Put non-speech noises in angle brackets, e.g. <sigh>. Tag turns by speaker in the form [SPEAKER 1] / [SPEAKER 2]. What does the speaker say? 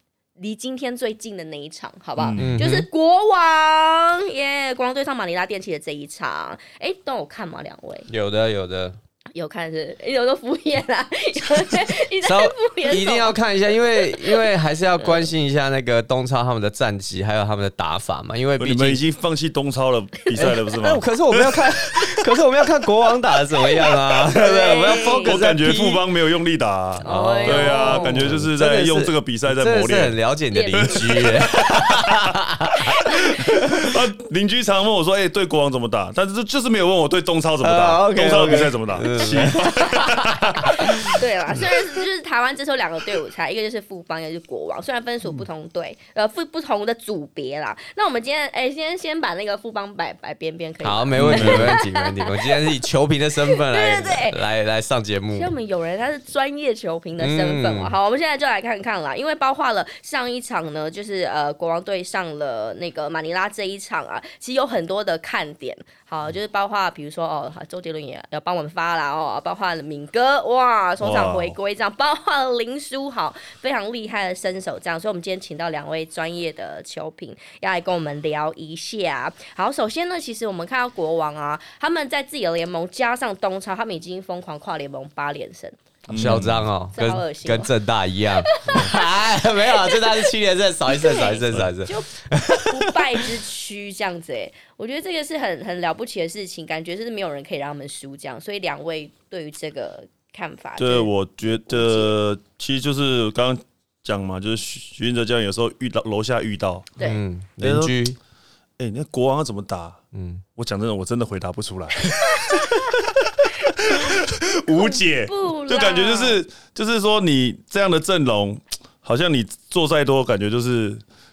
[SPEAKER 1] 离今天最近的那一场，好不好？
[SPEAKER 2] 嗯
[SPEAKER 1] 就是国王耶国王对上马尼拉电器的这一场。哎，都有看吗？两位
[SPEAKER 3] 有的有的，
[SPEAKER 1] 有看是？诶有的敷衍啦，有的你在
[SPEAKER 3] <laughs> 稍
[SPEAKER 1] <laughs> 敷衍什么
[SPEAKER 3] 一定要看一下，因
[SPEAKER 1] <laughs>
[SPEAKER 3] 为因为还是要关心一下那个东超他们的战绩，还有他们的打法嘛，因为
[SPEAKER 2] 哦你
[SPEAKER 3] 毕
[SPEAKER 2] 们已
[SPEAKER 3] 竟。
[SPEAKER 2] 经放弃东超了比赛了，不是吗
[SPEAKER 3] 哎，？可是我们要
[SPEAKER 2] <laughs>
[SPEAKER 3] 看，可是我们要看国王打的怎么
[SPEAKER 1] <laughs>
[SPEAKER 3] 样啊？对不对？我们要 focus
[SPEAKER 2] 我感觉
[SPEAKER 3] 在 P-
[SPEAKER 2] 富邦没有用力打啊、
[SPEAKER 3] 哦
[SPEAKER 1] 哎呦
[SPEAKER 2] 对啊，感觉就是
[SPEAKER 3] 真的
[SPEAKER 2] 在
[SPEAKER 3] 是
[SPEAKER 2] 用这个比赛在
[SPEAKER 3] 真的
[SPEAKER 2] 磨
[SPEAKER 3] 是很
[SPEAKER 2] 练。
[SPEAKER 3] 了解你的邻居耶。
[SPEAKER 2] 啊，邻居常问我说：“哎、对国王怎么打？”但是就是没有问我对东超怎么
[SPEAKER 3] 啊
[SPEAKER 2] 打，
[SPEAKER 3] ，OK，
[SPEAKER 2] 东超的比
[SPEAKER 3] OK
[SPEAKER 2] 赛怎么打。
[SPEAKER 3] 嗯
[SPEAKER 2] 气
[SPEAKER 1] 对啦，虽然就是台湾这时候两个队伍差，一个就是富邦，一个就是国王，虽然分
[SPEAKER 3] 嗯
[SPEAKER 1] 属不同队，呃，不不同的组别啦。那我们今天，哎、先先把那个富邦摆摆边边，可以吗
[SPEAKER 3] 好，没问
[SPEAKER 2] <laughs>
[SPEAKER 3] 题，没问题，没问题。我今天是以球评的身份来
[SPEAKER 1] 对对对
[SPEAKER 3] 来来上节目
[SPEAKER 1] 所以。我们有人他是专业球评的身份哦、
[SPEAKER 3] 嗯
[SPEAKER 1] 好，我们现在就来看看啦，因为包括了上一场呢，就是呃国王队上了那个马尼拉这一场啊，其实有很多的看点。好，就是包括比如说哦，好周杰伦也要帮我们发啦哦，包括敏哥哇首场回归这样，包括林书豪非常厉害的身手这样，所以我们今天请到两位专业的球评要来跟我们聊一下。好，首先呢，其实我们看到国王啊，他们在自己的联盟加上东超，他们已经疯狂跨联盟八连胜。
[SPEAKER 3] 嚣张哦，
[SPEAKER 1] 这
[SPEAKER 3] 跟
[SPEAKER 1] 好恶心哦
[SPEAKER 3] 跟正大一
[SPEAKER 1] <laughs>
[SPEAKER 3] 样。哎，没有啊，正大是七连胜，少一胜，少一胜，少一胜。
[SPEAKER 1] 就不败之躯这样子哎、我觉得这个是很很了不起的事情，感觉就是没有人可以让他们输这样，所以两位对于这个看法，
[SPEAKER 2] 这我觉得其实就是刚刚讲嘛，就是徐徐云哲教练有时候遇到楼下遇到，
[SPEAKER 1] <laughs> 对
[SPEAKER 3] 嗯，邻居，
[SPEAKER 2] 哎哎、那国王要怎么打？
[SPEAKER 3] 嗯，
[SPEAKER 2] 我讲真的，我真的回答不出来。 <laughs> 无解，
[SPEAKER 1] 不啦，
[SPEAKER 2] 就感觉就是就是说你这样的阵容，好像你做再多，感觉就是